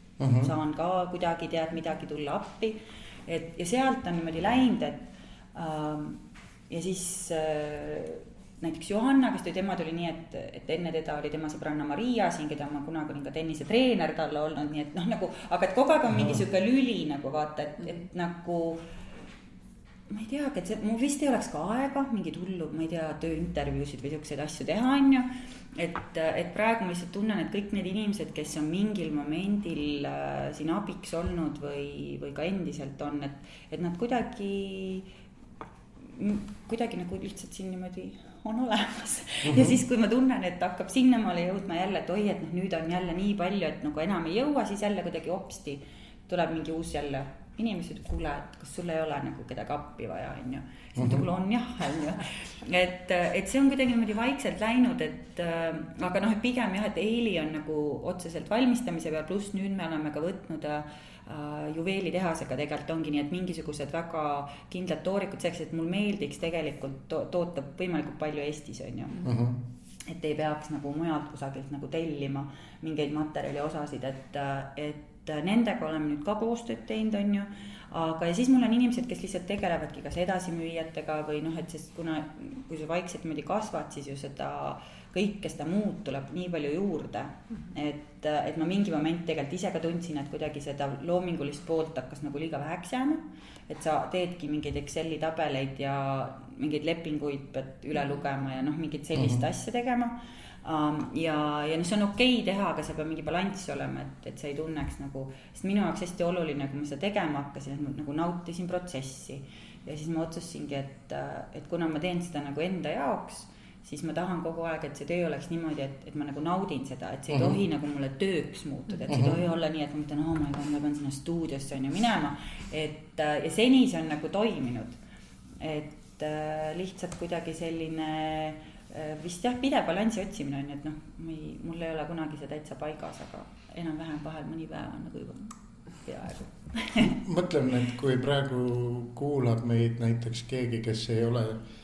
uh mhm. -huh. saan ka kuidagi tead midagi tulla appi et ja sealt on niimoodi läinud, et ähm, ja siis äh, näiteks Johanna, kes tuli, tema tuli nii, et, et enne teda oli tema sõbranna Maria siin, keda ma kunagi olin ka tennisetreener talle olnud, nii et noh, nagu, aga et kogu aeg on mingi sihuke lüli nagu vaata, et, et nagu ma ei teagi, et see, mul vist ei oleks ka aega mingeid hullu, ma ei tea, tööintervjuusid või siukseid asju teha, on ju. et, et praegu ma lihtsalt tunnen, et kõik need inimesed, kes on mingil momendil äh, siin abiks olnud või, või ka endiselt on, et, et nad kuidagi, kuidagi nagu lihtsalt siin niimoodi on olemas mm. -hmm. ja siis, kui ma tunnen, et hakkab sinnamaale jõudma jälle, et oi, et noh, nüüd on jälle nii palju, et nagu enam ei jõua, siis jälle kuidagi hopsti tuleb mingi uus jälle inimesed, kuule, et kas sul ei ole nagu kedagi appi vaja, on ju. siis ta kuule on jah, on ju. et, et see on kuidagi niimoodi vaikselt läinud, et äh, aga noh, et pigem jah, et Eili on nagu otseselt valmistamise peal, pluss nüüd me oleme ka võtnud äh, juveelitehasega tegelikult ongi nii, et mingisugused väga kindlad toorikud selleks, et mul meeldiks tegelikult to toota võimalikult palju Eestis, on ju mm. -hmm et ei peaks nagu mujalt kusagilt nagu tellima mingeid materjali osasid, et, et nendega oleme nüüd ka koostööd teinud, on ju. aga, ja siis mul on inimesed, kes lihtsalt tegelevadki kas edasimüüjatega või noh, et sest kuna, kui sa vaikselt niimoodi kasvad, siis ju seda kõike seda muud tuleb nii palju juurde. et, et ma mingi moment tegelikult ise ka tundsin, et kuidagi seda loomingulist poolt hakkas nagu liiga väheks jääma. et sa teedki mingeid Exceli tabeleid ja mingeid lepinguid pead üle lugema ja noh, mingit sellist mm -hmm. asja tegema ja, ja noh, see on okei okay teha, aga seal peab mingi balanss olema, et, et sa ei tunneks nagu, sest minu jaoks hästi oluline, kui ma seda tegema hakkasin, et ma nagu nautisin protsessi. ja siis ma otsustasingi, et, et kuna ma teen seda nagu enda jaoks, siis ma tahan kogu aeg, et see töö oleks niimoodi, et, et ma nagu naudin seda, et see ei mm -hmm. tohi nagu mulle tööks muutuda, et see ei tohi olla nii, et ma mõtlen, oh my god, ma pean sinna stuudiosse on ju minema. et ja seni see on nagu toiminud, et äh, lihtsalt kuidagi selline Äh, vist jah, pidev balansi otsimine on ju, et noh, ma ei, mul ei ole kunagi see täitsa paigas, aga enam-vähem vahel mõni päev on nagu juba peaaegu mõtleme, et kui praegu kuulab meid näiteks keegi, kes ei ole